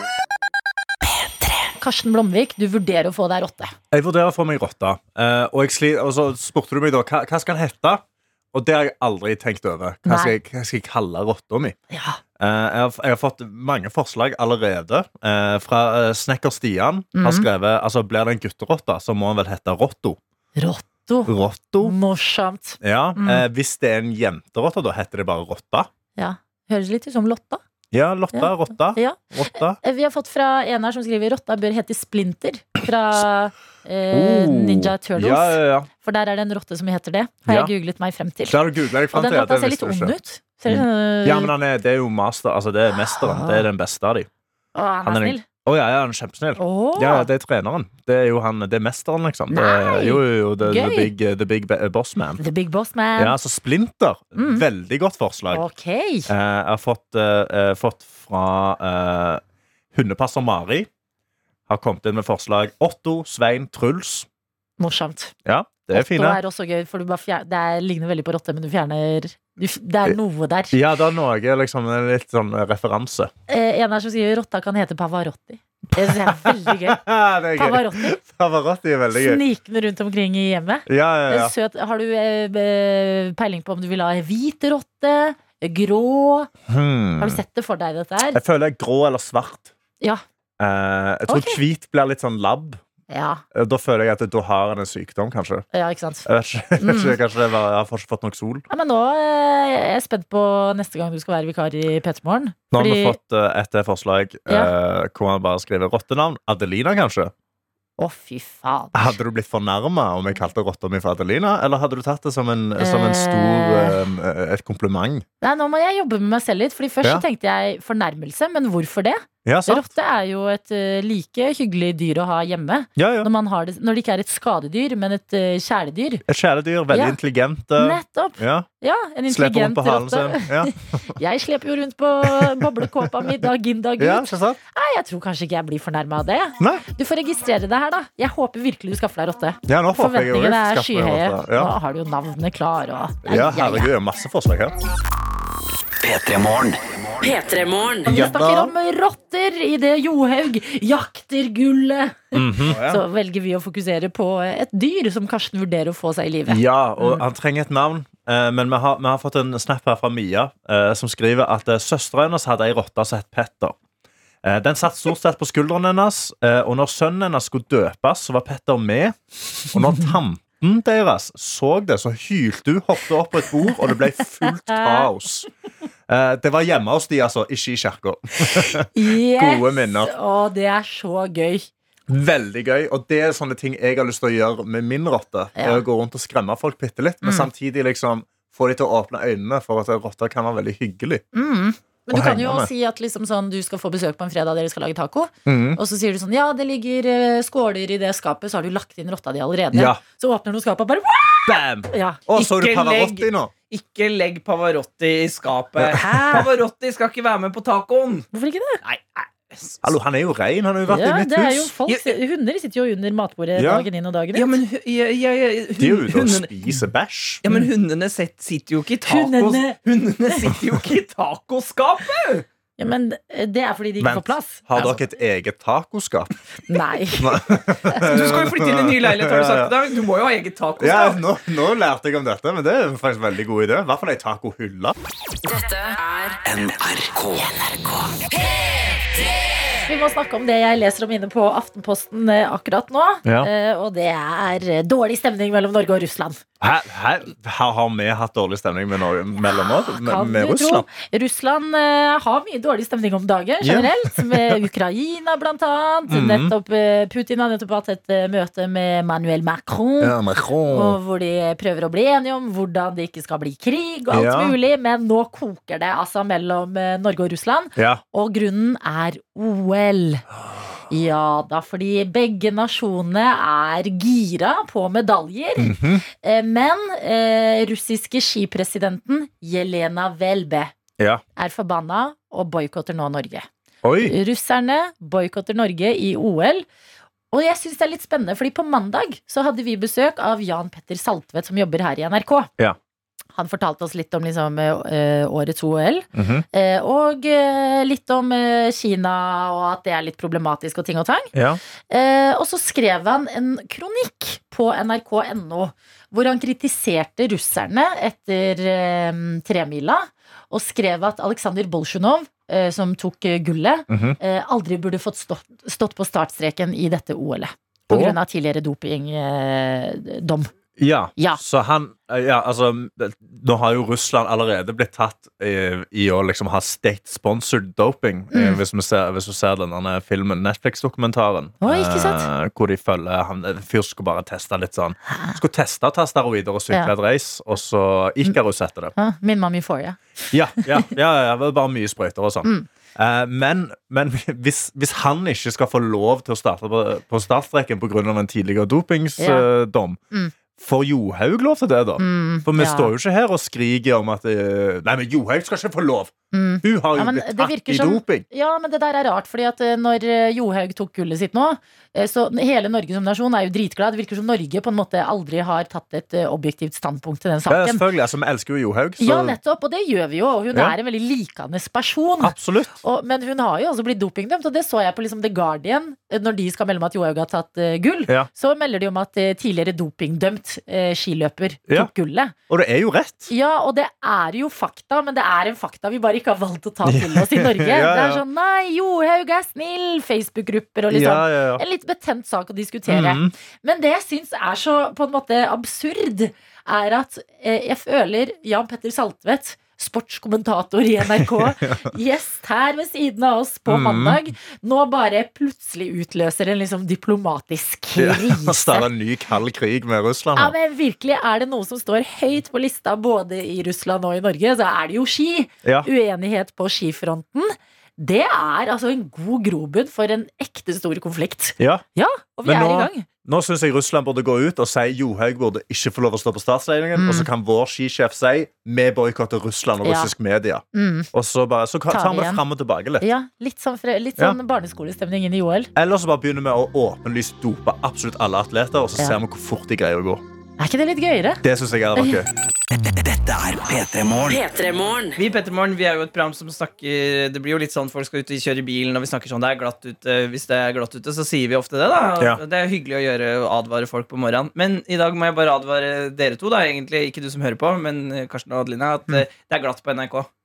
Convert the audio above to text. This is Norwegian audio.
Karsten Blomvik, du vurderer å få deg rotte. Jeg vurderer for meg rotta. Eh, og, jeg sli, og så spurte du meg da hva, hva skal den hete. Og det har jeg aldri tenkt over. Hva Nei. skal jeg, hva skal jeg kalle rotta mi? Ja. Eh, jeg, har, jeg har fått mange forslag allerede. Eh, fra eh, snekker Stian har Mhm. skrevet altså blir det en gutterotte, så må han vel hete Rotto. Rotto. Rotto. Oh, Morsomt. Ja, Mm. eh, Hvis det er en jenterotte, da heter det bare rotta. Ja. Høres litt ut som Lotta. Ja, Lotta, Ja. rotta, Ja. rotta. Eh, Vi har fått fra en her som skriver Rotta bør hete Splinter fra eh, Oh. Ninja Turtles. Ja, ja, ja. For der er det en rotte som heter det. Har Ja. jeg googlet meg frem til. Det har du googlet deg Og fram den til. Mm. rotta det ser litt visste ond du ikke. ut. Ser, eh, Ah. Ja, men han er, det er jo master, altså det er mesteren. Det er den beste av dem. å, han han er er en- snill. Å ja, ja, han er kjempesnill. Åh. Ja, ja, det er treneren. Det er jo han, det er mesteren, liksom. Det, Nei! jo, jo, jo, the, the, Gøy! big, eh, the big ba- boss man. The Big Boss Man. Ja, så Splinter. Mm. Veldig godt forslag. Ok. Eh, jeg har fått, eh, eh, fått fra eh, hundepasser Mari. Har kommet inn med forslag Otto, Svein, Truls. Morsomt. Ja, det er Otto fine. er også gøy, for du bare fjer- det er, ligner veldig på rotte, men du fjerner du, f- Det er noe der. Ja, det er noe liksom, en litt sånn referanse. Eh, en her som sier rotta kan hete Pavarotti. Det synes jeg er veldig gøy. det er gøy. Pavarotti. Pavarotti er veldig gøy. Snikende rundt omkring i hjemmet. Ja, ja, ja. En Søt, har du eh, be- peiling på om du vil ha hvit rotte? Grå? Hmm. Har du sett det for deg, dette her? Jeg føler jeg er grå eller svart. Ja. Eh, jeg tror Ok. hvit blir litt sånn labb. Ja, Eh, Da føler jeg at da har han en sykdom, kanskje. ja ikke sant. Jeg vet ikke, Mm. kanskje, kanskje det var, jeg har ikke fått nok sol. Ja, men nå eh, jeg er jeg spent på neste gang du skal være vikar i P3morgen. Nå har vi Fordi- fått eh, et forslag eh, hvor han bare skriver rottenavn. Adelina, kanskje? Å, fy faen. Hadde du blitt fornærma om jeg kalte rotta mi for Adelina, eller hadde du tatt det som en, som en stor eh, et kompliment? Nei, nå må jeg jobbe med meg selv litt, Fordi først Ja. så tenkte jeg fornærmelse, men hvorfor det? Ja, sant? Rotte er jo et eh, like hyggelig dyr å ha hjemme. Ja, ja. Når, man har det, når det ikke er et skadedyr, men et eh, kjæledyr. Et kjæledyr, veldig Ja. intelligente. Nettopp! Ja. Ja, en Sleper intelligent rundt på rotte. halen sin. Ja. Jeg sleper jo rundt på boblekåpa mi dag inn, dag ut. ja, ikke sant? Nei, jeg tror kanskje ikke jeg blir fornærma av det. Nei. Du får registrere det her, da. Jeg håper virkelig du skaffer deg rotte. Ja, nå håper jeg jo Forventningene er skaffer meg skyhøye. rotte. Nå har du jo navnene klare og Ja. ja, herregud, det er masse forslag her. P3 Morgen. P3-morgen. Vi snakker om rotter idet Johaug jakter gullet. Mhm. Så velger vi å fokusere på et dyr som Karsten vurderer å få seg i livet. Ja, og han trenger et navn. Eh, Men vi har, vi har fått en snap her fra Mia eh, som skriver at eh, søsteren hennes hadde ei rotte som het Petter. Eh, Den satt stort sett på skulderen hennes, eh, og når sønnen hennes skulle døpes, så var Petter med. Og når tanten deres så det, så hylte hun, hoppet opp på et bord, og det ble fullt kaos. Eh, Det var hjemme hos de, altså, ikke i kirka. Yes! Gode minner. Å, det er så gøy. Veldig gøy, og det er sånne ting jeg har lyst til å gjøre med min rotte. Ja. Er å Gå rundt og skremme folk bitte litt, Mm. men samtidig liksom få de til å åpne øynene for at rotter kan være veldig hyggelig. Mm. Men Å du kan henge jo med. si at liksom sånn, du skal få besøk på en fredag, dere skal lage taco. Mhm. Og så sier du sånn Ja, det ligger eh, skåler i det skapet, så har du lagt inn rotta di allerede. Ja. Så åpner du skapet og bare «Wow!» Bam! ja. Å, så du Ikke Pavarotti legg- nå? Ikke legg Pavarotti i skapet. Pavarotti skal ikke være med på tacoen! Hvorfor ikke det? Nei, nei. Hallo, han er jo rein. Han har jo vært Ja, i mitt det er jo hus. folk, Hunder sitter jo under matbordet Ja. dagen inn og dagen ut. Ja, men, hu- ja, ja, ja, hun, De er jo ute og hundene, spiser bæsj. ja, men hundene set- sitter jo ikke i tacos Hundene. Hundene sitter jo ikke i tacoskapet! Ja, men eh, det er fordi de ikke Vent. får plass. Altså, Har dere et eget tacoskap? Nei. Du skal jo flytte inn i en ny leilighet, har du sagt det? Du må jo ha eget Ja, tacoskap. nå, nå lærte jeg om dette, men det er faktisk en veldig god idé. I hvert fall ei tacohylle. Dette er NRK. NRK. Vi må snakke om det jeg leser om inne på Aftenposten eh, akkurat nå. Ja. Eh, Og det er eh, dårlig stemning mellom Norge og Russland. Her, her, her har vi hatt dårlig stemning med Norge, mellom oss, med, Kan med du Russland. tro? Russland eh, har mye dårlig stemning om dagen generelt, med Ukraina blant annet. Mhm. Nettopp, eh, Putin har nettopp hatt et eh, møte med Manuel Macron. Ja, Macron. Og hvor de prøver å bli enige om hvordan det ikke skal bli krig og alt Ja. mulig. Men nå koker det altså mellom eh, Norge og Russland. Ja. Og grunnen er OL. Ja da, fordi begge nasjonene er gira på medaljer. Mm. Mhm. Eh, Men eh, russiske skipresidenten Jelena Velbe Ja. er forbanna og boikotter nå Norge. Oi. Russerne boikotter Norge i OL. Og jeg syns det er litt spennende, fordi på mandag så hadde vi besøk av Jan Petter Saltvedt, som jobber her i NRK. Ja. Han fortalte oss litt om liksom, eh, årets OL. Mhm. Eh, Og eh, litt om eh, Kina og at det er litt problematisk og ting og tang. Ja. Eh, Og så skrev han en kronikk på nrk.no hvor han kritiserte russerne etter eh, tremila og skrev at Aleksandr Bolsjunov, eh, som tok eh, gullet, Mhm. eh, aldri burde fått stått, stått på startstreken i dette OL-et. På Å. grunn av tidligere eh, dopingdom. Ja, Ja. så han ja, altså, Nå har jo Russland allerede blitt tatt i, i å liksom ha state-sponsored doping, Mm. eh, hvis, vi ser, hvis vi ser denne filmen, Netflix-dokumentaren, Oi, ikke sant? eh, hvor de følger han En fyr skulle bare teste litt sånn Skulle teste å ta steroider og sykle Ja. Mm. et race, og så Ikarus heter det. Ah, Min mamma Euphoria. Mm. Ja, ja, ja, ja, det var bare mye sprøyter og sånn. Eh, men men hvis, hvis han ikke skal få lov til å starte på, på startstreken pga. en Ja. tidligere dopingsdom, Mm. får Johaug lov til det, da? Mm, For vi ja. står jo ikke her og skriker om at eh, Nei, men Johaug skal ikke få lov! Mm. Hun har jo Ja, men blitt det tatt virker i som- doping. Ja, men det der er rart, fordi at eh, når eh, Johaug tok gullet sitt nå, eh, så hele Norge som nasjon er jo dritglad. Det virker som Norge på en måte aldri har tatt et eh, objektivt standpunkt til den Ja, saken. selvfølgelig. Altså, vi elsker jo Johaug, så Ja, nettopp, og det gjør vi jo. og Hun Ja. er en veldig likende person. absolutt. Og, men hun har jo også blitt dopingdømt, og det så jeg på liksom The Guardian. eh, Når de skal melde om at Johaug har tatt eh, gull, Ja. så melder de om at eh, tidligere dopingdømt eh, skiløper tok Ja. gullet. Og det er jo rett. Ja, og det er jo fakta, men det er en fakta vi bare ikke har valgt å ta til oss i Norge. Ja, ja. Det er sånn nei, Johaug er snill, Facebook-grupper og litt Ja, sånn. ja, ja. En litt betent sak å diskutere. Mhm. Men det jeg syns er så på en måte absurd, er at eh, jeg føler Jan Petter Saltvedt, sportskommentator i NRK, gjest her ved siden av oss på Mm. mandag, nå bare plutselig utløser en liksom diplomatisk Ja, krise. Starte en ny kald krig med Russland. Ja, her. men virkelig Er det noe som står høyt på lista både i Russland og i Norge, så er det jo ski. Ja. Uenighet på skifronten. Det er altså en god grobunn for en ekte stor konflikt. Ja. Ja, og vi Men er nå- i gang. Nå syns jeg Russland burde gå ut og si Johaug burde ikke få lov å stå på startstillingen. Mm. Og så kan vår skisjef si vi boikotter Russland og Ja. russisk media. Mm. Og så, bare, så Tar tar vi vi det igjen. fram og tilbake litt. Ja, litt sånn, fre- litt Ja. sånn barneskolestemning inn i OL. Eller så bare begynner vi å åpenlyst dope absolutt alle atleter, og så Ja. ser vi hvor fort de greier å gå. Er ikke det litt gøyere? Det syns jeg hadde vært gøy. Dette er P3 Morgen. P3-morgen. Vi i Pettermorgen, vi er jo et program som snakker Det blir jo litt sånn folk skal ut og kjøre i bilen, og vi snakker sånn det er glatt ute. Hvis det er glatt ute, så sier vi ofte det, da. Og Ja. Det er hyggelig å gjøre og advare folk på morgenen. Men i dag må jeg bare advare dere to, da, egentlig. Ikke du som hører på, men eh, Karsten og Adelina, at Mm. eh, det er glatt på NRK.